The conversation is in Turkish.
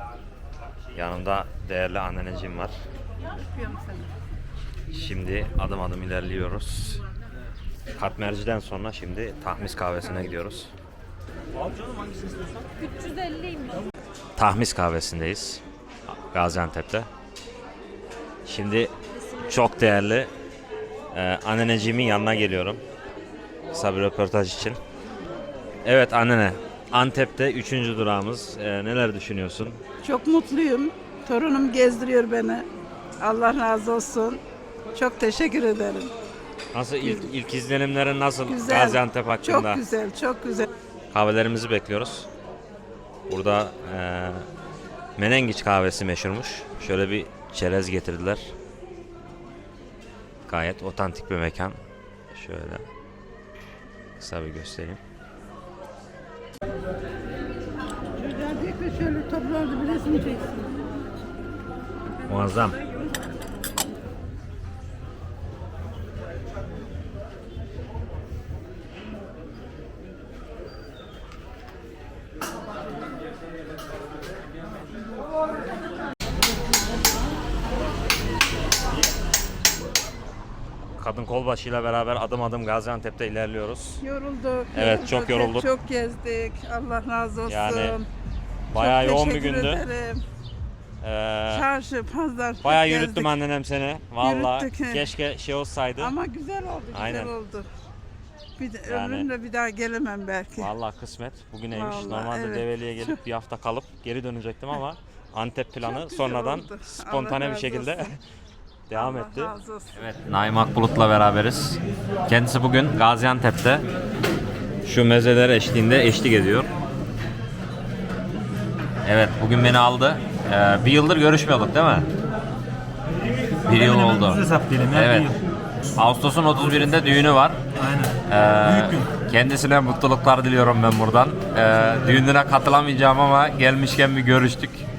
Yanımda değerli anneciğim var. Şimdi adım adım ilerliyoruz. Katmerciden sonra şimdi Tahmis kahvesine gidiyoruz. 350'yim ben. Tahmis kahvesindeyiz. Gaziantep'te. Şimdi çok değerli e, anneciğimin yanına geliyorum. Kısa bir röportaj için. Evet annene. Antep'te üçüncü durağımız. E, neler düşünüyorsun? Çok mutluyum. Torunum gezdiriyor beni. Allah razı olsun. Çok teşekkür ederim. Nasıl ilk, ilk izlenimlerin nasıl Güzel. Gaziantep hakkında? Çok güzel, çok güzel. Kahvelerimizi bekliyoruz. Burada e, menengiç kahvesi meşhurmuş. Şöyle bir çerez getirdiler. Gayet otantik bir mekan. Şöyle kısa bir göstereyim. Şöyle toplarda bir resim. Muazzam. Kadın kolbaşıyla beraber adım adım Gaziantep'te ilerliyoruz. Yorulduk. Evet, çok yorulduk. Çok gezdik. Allah razı olsun. Yani Çok Bayağı yoğun bir gündü. ederim. Ee, Çarşı, pazar. çok bayağı gezdik. yürüttüm annenem seni. He. keşke şey olsaydı. Ama güzel oldu, güzel Aynen. oldu. Bir de Yani- ömrümde bir daha gelemem belki. Vallahi kısmet bugüneymiş. Vallahi, Normalde evet. Develi'ye gelip bir hafta kalıp geri dönecektim ama Antep planı Çok sonradan oldu. spontane Allah bir şekilde. devam etti. Evet, Naim Akbulut'la beraberiz. Kendisi bugün Gaziantep'te şu mezeler eşliğinde eşlik ediyor. Evet, bugün beni aldı. Ee, bir yıldır görüşmüyorduk değil mi? Bir yıl Hemen oldu. ya, Evet. bir yıl. Ağustos'un 31'inde düğünü var. Aynen. Ee, kendisine mutluluklar diliyorum ben buradan. Ee, düğününe katılamayacağım ama gelmişken bir görüştük.